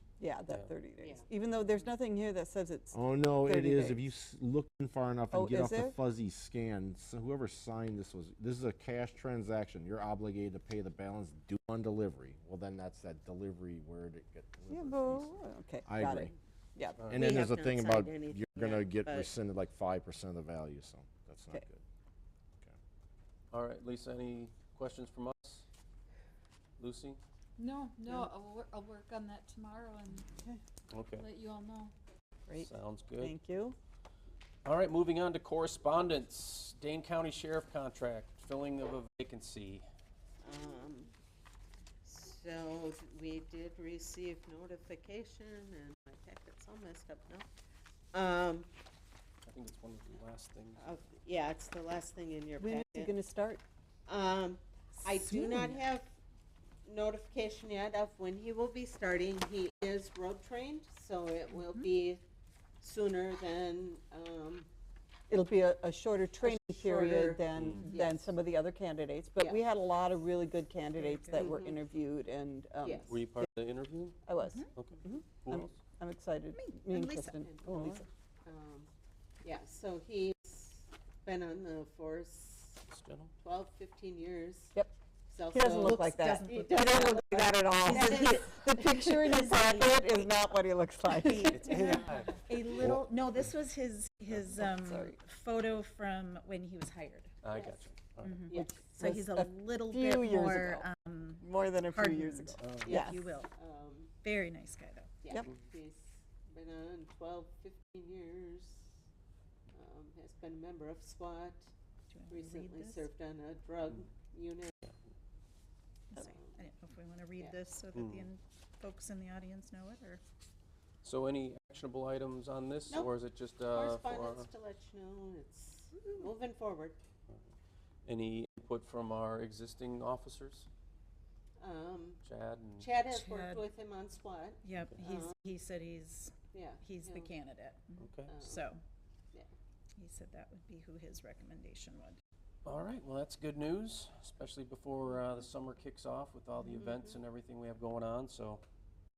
yeah, Yeah. that 30 days. Yeah. Even though there's nothing here that says it's, Oh, no, it 30 is. If you s- look in far enough Oh, and get is off the it? fuzzy scan, so whoever signed this was, this is a cash transaction. You're obligated to pay the balance due on delivery. Well, then that's that delivery word it gets yeah, delivered. well, piece. okay, I got agree. it. Yeah, And We then have there's a not thing signed about anything you're gonna yet, get but- rescinded like five percent of the value, so that's not Okay. good. All right, Lisa, any questions from us? Lucy? No, no, I'll, wor- I'll work on that tomorrow and Okay, let you all know. great. sounds good. Thank you. All right, moving on to correspondence. Dane County Sheriff contract, filling of a vacancy. um, so we did receive notification and my packet's all messed up now. Um, I think it's one of the last things. of- yeah, it's the last thing in your When is it packet. going to start? Um, I do not Soon. have notification yet of when he will be starting. He is road trained, so it will Mm-hmm. be sooner than, um, It'll be a, a shorter training shorter- Mm, period than, than Yes. some of the other candidates. But Yeah. we had a lot of really good candidates that were Mhm. interviewed and, um, Yes. Were you part of the interview? I was. Mm-hmm. Okay. Mhm. Who I'm- else? I'm excited. Me and and Lisa. Kristen. And Oh, Laura. Lisa. um, yeah, so he's been on the force This gentleman? 12, 15 years. Yep. So He doesn't so- look like that. He He doesn't does look like that at all. That is- The picture in his pocket is not what he looks like. It's AI. a little, no, this was his, his um, Oh, sorry. photo from when he was hired. I got you. All right. Yeah, So Was he's a a little few bit years more, ago. um, More than a few years Hardened. ago. Oh, if Yes. you will. um, Very nice guy, though. Yeah, Yep. he's been on 12, 15 years, um, has been a member of SWAT, Do you wanna read recently this? served on a drug Hmm. unit. I'm sorry, I don't know if we want to read Yeah. this so that the in- folks in the audience know it, or? So any actionable items on this, Nope. or is it just uh, for Correspondence to let you know, it's moving forward. any input from our existing officers? Um, Chad and, Chad has worked Chad. with him on SWAT, Yep, Uh-huh. he's, Uh, he said he's, yeah. he's the he'll, candidate, okay. um, so. yeah. He said that would be who his recommendation would. All right, well, that's good news, especially before uh, the summer kicks off with all the events and everything we have going on, so.